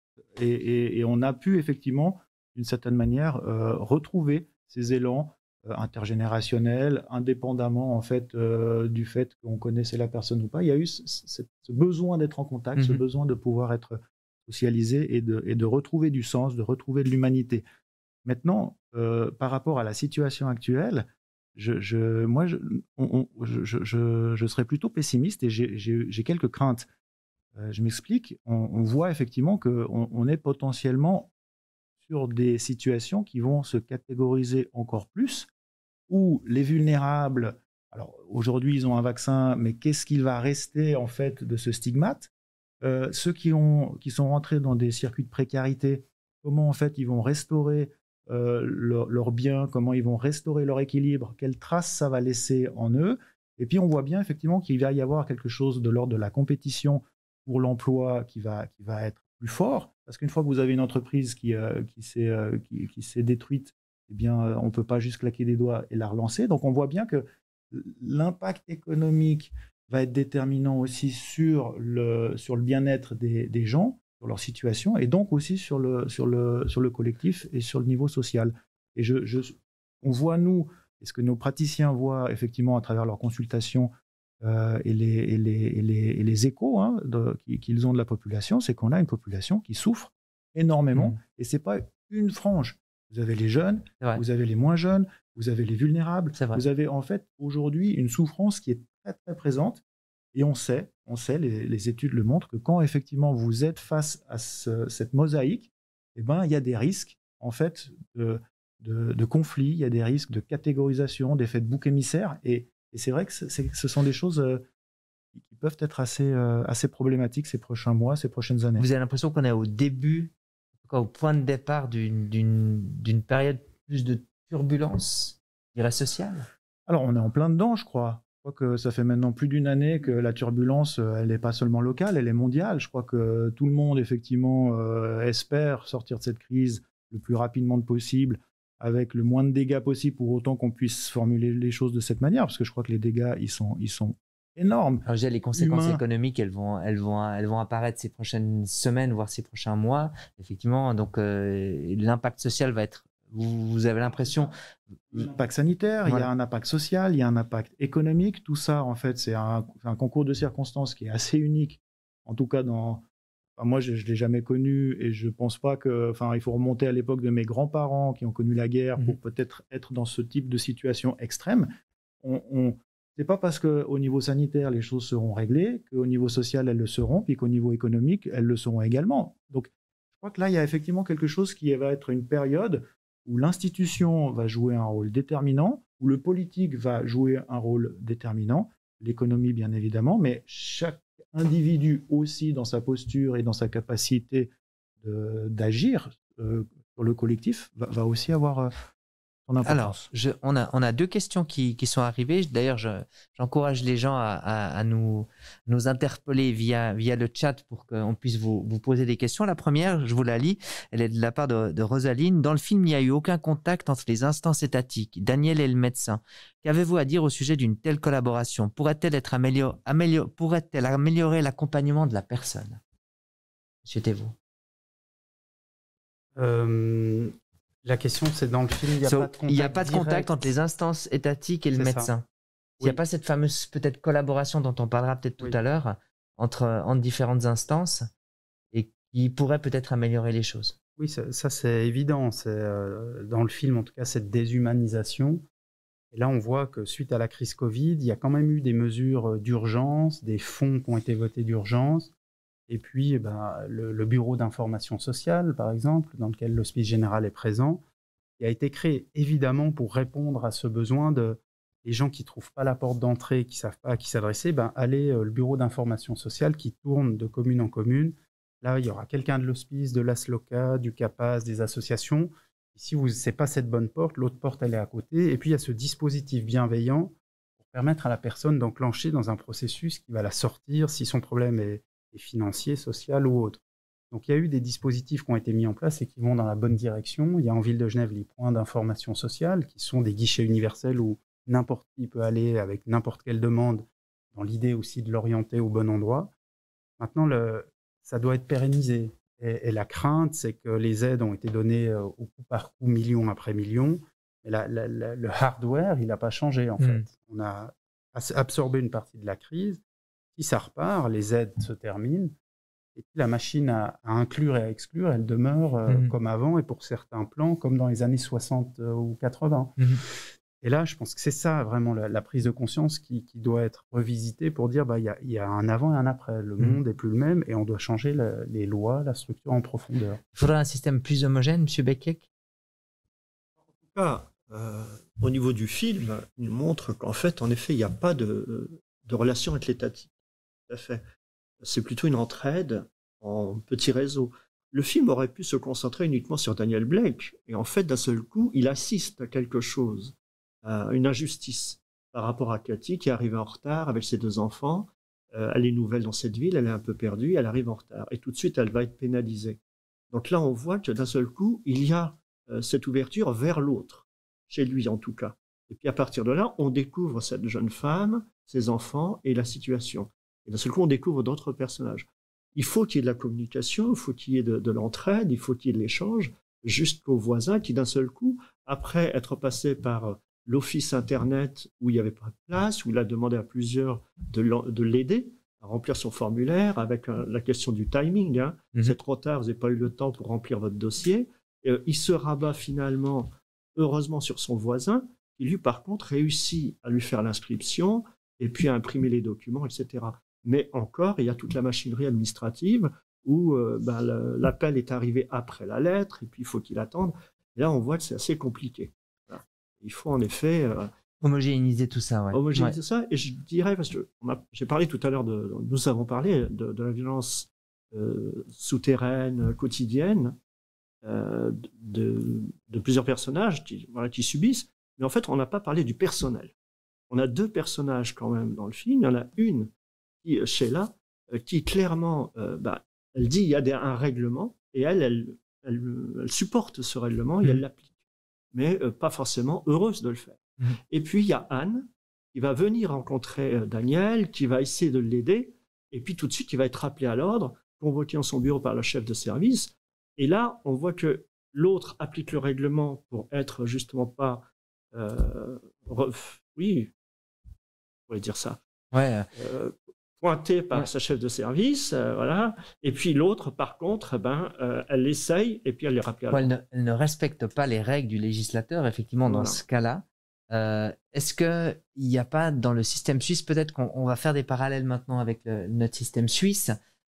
Et, on a pu, effectivement, d'une certaine manière, euh, retrouver ces élans euh, intergénérationnels, indépendamment, en fait, euh, du fait qu'on connaissait la personne ou pas. Il y a eu ce, besoin d'être en contact, ce mmh besoin de pouvoir être socialisé et de, et de retrouver du sens, de retrouver de l'humanité. Maintenant, par rapport à la situation actuelle, je, moi, je, je, serais plutôt pessimiste et j'ai quelques craintes. Euh, je m'explique. On, voit effectivement qu'on on est potentiellement sur des situations qui vont se catégoriser encore plus, où les vulnérables, alors aujourd'hui ils ont un vaccin, mais qu'est-ce qu'il va rester en fait de ce stigmate? Euh, Ceux qui, ont, qui sont rentrés dans des circuits de précarité, comment en fait ils vont restaurer leurs biens, comment ils vont restaurer leur équilibre, quelle trace ça va laisser en eux? Et puis on voit bien effectivement qu'il va y avoir quelque chose de l'ordre de la compétition pour l'emploi qui va, qui va être plus fort. Parce qu'une fois que vous avez une entreprise qui, euh, qui s'est euh, qui, s'est détruite, eh bien, on ne peut pas juste claquer des doigts et la relancer. Donc on voit bien que l'impact économique va être déterminant aussi sur le, sur le bien-être des, des gens. sur leur situation et donc aussi sur le, sur le, sur le collectif et sur le niveau social. Et je, je on voit, nous, et ce que nos praticiens voient effectivement à travers leurs consultations euh, et, les, et, les, et, les, et, les, échos hein, qu'ils ont de la population, c'est qu'on a une population qui souffre énormément. Mmh. Et ce n'est pas une frange. Vous avez les jeunes, vous avez les moins jeunes, vous avez les vulnérables. Vous avez en fait aujourd'hui une souffrance qui est très très présente. Et on sait, on sait, les, les études le montrent, que quand effectivement vous êtes face à ce, cette mosaïque, eh ben, il y a des risques en fait de, de, de conflits, il y a des risques de catégorisation, d'effets de bouc émissaire. Et, et c'est vrai que ce sont des choses euh, qui peuvent être assez, euh, assez problématiques ces prochains mois, ces prochaines années. Vous avez l'impression qu'on est au début, au point de départ d'une période plus de turbulence, je dirais sociale? Alors, on est en plein dedans, je crois. Je crois que ça fait maintenant plus d'une année que la turbulence, euh, elle n'est pas seulement locale, elle est mondiale. Je crois que tout le monde, effectivement, euh, espère sortir de cette crise le plus rapidement possible, avec le moins de dégâts possible, pour autant qu'on puisse formuler les choses de cette manière, parce que je crois que les dégâts, ils sont, ils sont énormes. Alors, les conséquences économiques, elles vont, elles, vont, elles vont apparaître ces prochaines semaines, voire ces prochains mois. Effectivement, donc euh, l'impact social va être vous, avez l'impression. Un impact sanitaire, il y a un impact social, il y a un impact économique. Tout ça, en fait, c'est un, concours de circonstances qui est assez unique. En tout cas, dans, moi, je ne l'ai jamais connu et je ne pense pas que. Enfin, il faut remonter à l'époque de mes grands-parents qui ont connu la guerre pour mmh peut-être être dans ce type de situation extrême. On, on c'est pas parce qu'au niveau sanitaire, les choses seront réglées qu'au niveau social, elles le seront, puis qu'au niveau économique, elles le seront également. Donc, je crois que là, il y a effectivement quelque chose qui va être une période où l'institution va jouer un rôle déterminant, où le politique va jouer un rôle déterminant, l'économie bien évidemment, mais chaque individu aussi dans sa posture et dans sa capacité d'agir euh, sur le collectif va, aussi avoir euh, alors, je, on, a, on a deux questions qui, qui sont arrivées. D'ailleurs, j'encourage les gens à, à, nous, nous interpeller via, via le chat pour qu'on puisse vous, vous, poser des questions. La première, je vous la lis, elle est de la part de, de Rosaline. Dans le film, il n'y a eu aucun contact entre les instances étatiques, Daniel et le médecin. Qu'avez-vous à dire au sujet d'une telle collaboration? Pourrait-elle être amélior, amélior, pourrait améliorer l'accompagnement de la personne? Monsieur Thévaux. Euh, la question, c'est dans le film, il n'y a, pas de contact, a pas de contact entre les instances étatiques et le médecin. Il n'y a pas cette fameuse peut-être collaboration dont on parlera peut-être tout à l'heure entre, entre différentes instances et qui pourrait peut-être améliorer les choses. Oui, ça, c'est évident. C'est euh, dans le film, en tout cas, cette déshumanisation. Et là, on voit que suite à la crise Covid, il y a quand même eu des mesures euh, d'urgence, des fonds qui ont été votés d'urgence. Et puis, eh ben, le, bureau d'information sociale, par exemple, dans lequel l'Hospice général est présent, qui a été créé évidemment pour répondre à ce besoin de les gens qui ne trouvent pas la porte d'entrée, qui ne savent pas à qui s'adresser, ben, aller au euh, bureau d'information sociale qui tourne de commune en commune. Là, il y aura quelqu'un de l'hospice, de l'ASLOCA, du CAPAS, des associations. si vous n'est pas cette bonne porte, l'autre porte, elle est à côté. Et puis, il y a ce dispositif bienveillant pour permettre à la personne d'enclencher dans un processus qui va la sortir si son problème est, et financiers, social ou autre. Donc il y a eu des dispositifs qui ont été mis en place et qui vont dans la bonne direction. Il y a en ville de Genève les points d'information sociale qui sont des guichets universels où n'importe qui peut aller avec n'importe quelle demande dans l'idée aussi de l'orienter au bon endroit. Maintenant, le, ça doit être pérennisé. Et, la crainte, c'est que les aides ont été données euh, au coup par coup, million après million. Mais le hardware, il n'a pas changé en mmh. fait. On a absorbé une partie de la crise si ça repart, les aides se terminent. Et puis la machine à, inclure et à exclure, elle demeure euh, mmh comme avant et pour certains plans, comme dans les années 60 euh, ou 80. Mmh et là, je pense que c'est ça vraiment la, prise de conscience qui, doit être revisitée pour dire bah, il y, a, un avant et un après. Le mmh monde n'est plus le même et on doit changer les lois, la structure en profondeur. Il faudra un système plus homogène, M. Beckek En tout cas, euh, au niveau du film, il montre qu'en fait, en effet, il n'y a pas de, de relation avec l'étatique C'est plutôt une entraide en petit réseau. Le film aurait pu se concentrer uniquement sur Daniel Blake, et en fait, d'un seul coup, il assiste à quelque chose, à une injustice par rapport à Cathy qui arrive en retard avec ses deux enfants. Euh, elle est nouvelle dans cette ville, elle est un peu perdue, elle arrive en retard, et tout de suite, elle va être pénalisée. Donc là, on voit que d'un seul coup, il y a euh, cette ouverture vers l'autre, chez lui en tout cas. Et puis à partir de là, on découvre cette jeune femme, ses enfants et la situation. Et d'un seul coup, on découvre d'autres personnages. il faut qu'il y ait de la communication, il faut qu'il y ait de, l'entraide, il faut qu'il y ait de l'échange, jusqu'aux voisins qui, d'un seul coup, après être passé par l'office Internet où il n'y avait pas de place, où il a demandé à plusieurs de l'aider à remplir son formulaire avec euh, la question du timing. Hein. Mhm. C'est trop tard, vous n'avez pas eu le temps pour remplir votre dossier. Euh, il se rabat finalement, heureusement, sur son voisin, qui lui, par contre, réussit à lui faire l'inscription et puis à imprimer les documents, etc. Mais encore, il y a toute la machinerie administrative où euh, ben, l'appel est arrivé après la lettre et puis il faut qu'il attende. Et là, on voit que c'est assez compliqué. Il faut en effet euh, homogénéiser tout ça. Ouais. Homogénéiser ça. Et je dirais, parce que j'ai parlé tout à l'heure de, nous avons parlé de, la violence euh, souterraine, quotidienne, de, plusieurs personnages qui, voilà, qui subissent. Mais en fait, on n'a pas parlé du personnel. On a deux personnages quand même dans le film. Il y en a une qui, euh, Sheila, euh, qui clairement, euh, bah, elle dit il y a un règlement et elle, elle, elle, supporte ce règlement et elle mmh. l'applique, mais pas forcément heureuse de le faire. Mmh. Et puis il y a Anne qui va venir rencontrer Daniel, qui va essayer de l'aider, et puis tout de suite il va être appelé à l'ordre, convoqué en son bureau par le chef de service. Et là, on voit que l'autre applique le règlement pour être justement pas, oui, on pourrait dire ça, ouais pointée par sa chef de service, euh, voilà. Et puis l'autre, par contre, ben, euh, elle l'essaye et puis elle les rappelle. elle, ne, respecte pas les règles du législateur, effectivement, dans ce cas-là. Euh, est-ce qu'il n'y a pas dans le système suisse, peut-être qu'on va faire des parallèles maintenant avec notre système suisse,